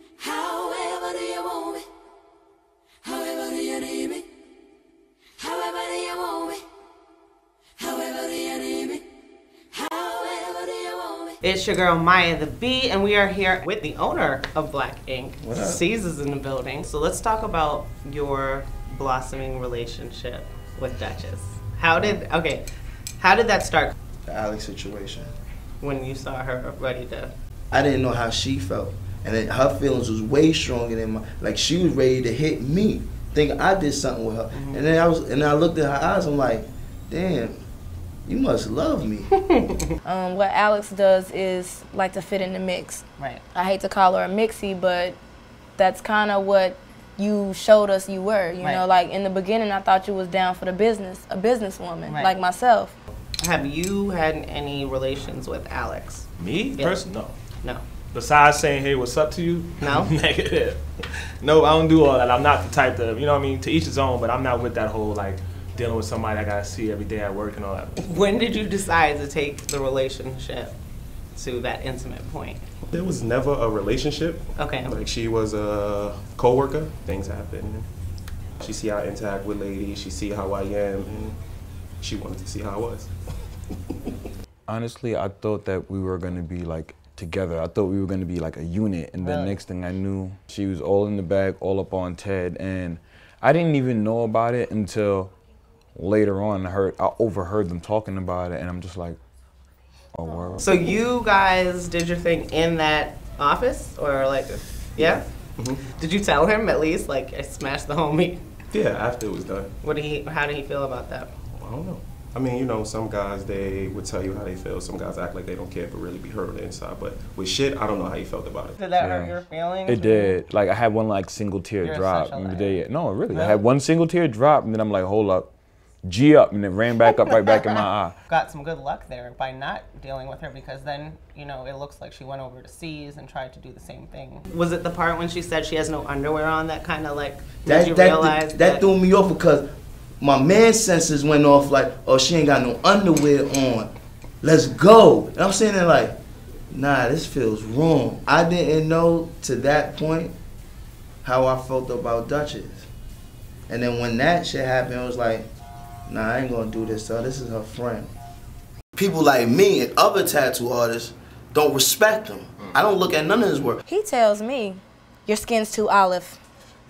It's your girl Maya the B, and we are here with the owner of Black Ink. Is in the building. So let's talk about your blossoming relationship with Dutchess. How did okay? How did that start The Alex situation. when you saw her ready to? I didn't know how she felt, and then her feelings was way stronger than my. Like she was ready to hit me, thinking I did something with her. Mm-hmm. And then I was, and I looked at her eyes. I'm like, damn, you must love me. Um, what Alex does is like to fit in the mix. Right. I hate to call her a mixie, but that's kind of what you showed us you were. You Right. know, like in the beginning, I thought you was down for the business, a businesswoman, Right. like myself. Have you had any relations with Alex? Me, Yeah. person, no. No. Besides saying, "Hey, what's up to you?" No? Negative. No, I don't do all that. I'm not the type to, you know what I mean? To each his own, but I'm not with that whole like dealing with somebody I gotta see every day at work and all that. When did you decide to take the relationship to that intimate point? There was never a relationship. Okay. Like she was a coworker. Things happen. She see how I interact with ladies. She see how I am, and she wanted to see how I was. Honestly, I thought that we were gonna be like together. I thought we were gonna be like a unit, and then Really? next thing I knew, she was all in the bag, all up on Ted, and I didn't even know about it until later on. I heard, I overheard them talking about it, and I'm just like, oh, word. So you guys did your thing in that office, or like, yeah? Mm-hmm. Mm-hmm. Did you tell him at least, like, I smashed the homie? Yeah, after it was done. What did he? How did he feel about that? I don't know. I mean, you know, some guys they would tell you how they feel. Some guys act like they don't care, but really be hurt on the inside. But with shit, I don't know how he felt about it. Did that hurt your feelings? It did. Like I had one like single tear You're drop. such a liar. no, really, Really? I had one single tear drop, and then I'm like, hold up, G up, and it ran back up right back in my eye. Got some good luck there by not dealing with her because then, you know, it looks like she went over to C's and tried to do the same thing. Was it the part when she said she has no underwear on that kind of like That made you that, realize that, that threw me off because my man senses went off like, oh, she ain't got no underwear on. Let's go. And I'm saying there like, nah, this feels wrong. I didn't know to that point how I felt about Dutchess. And then when that shit happened, it was like, nah, I ain't gonna do this to her. This is her friend. People like me and other tattoo artists don't respect him. I don't look at none of his work. He tells me, your skin's too olive.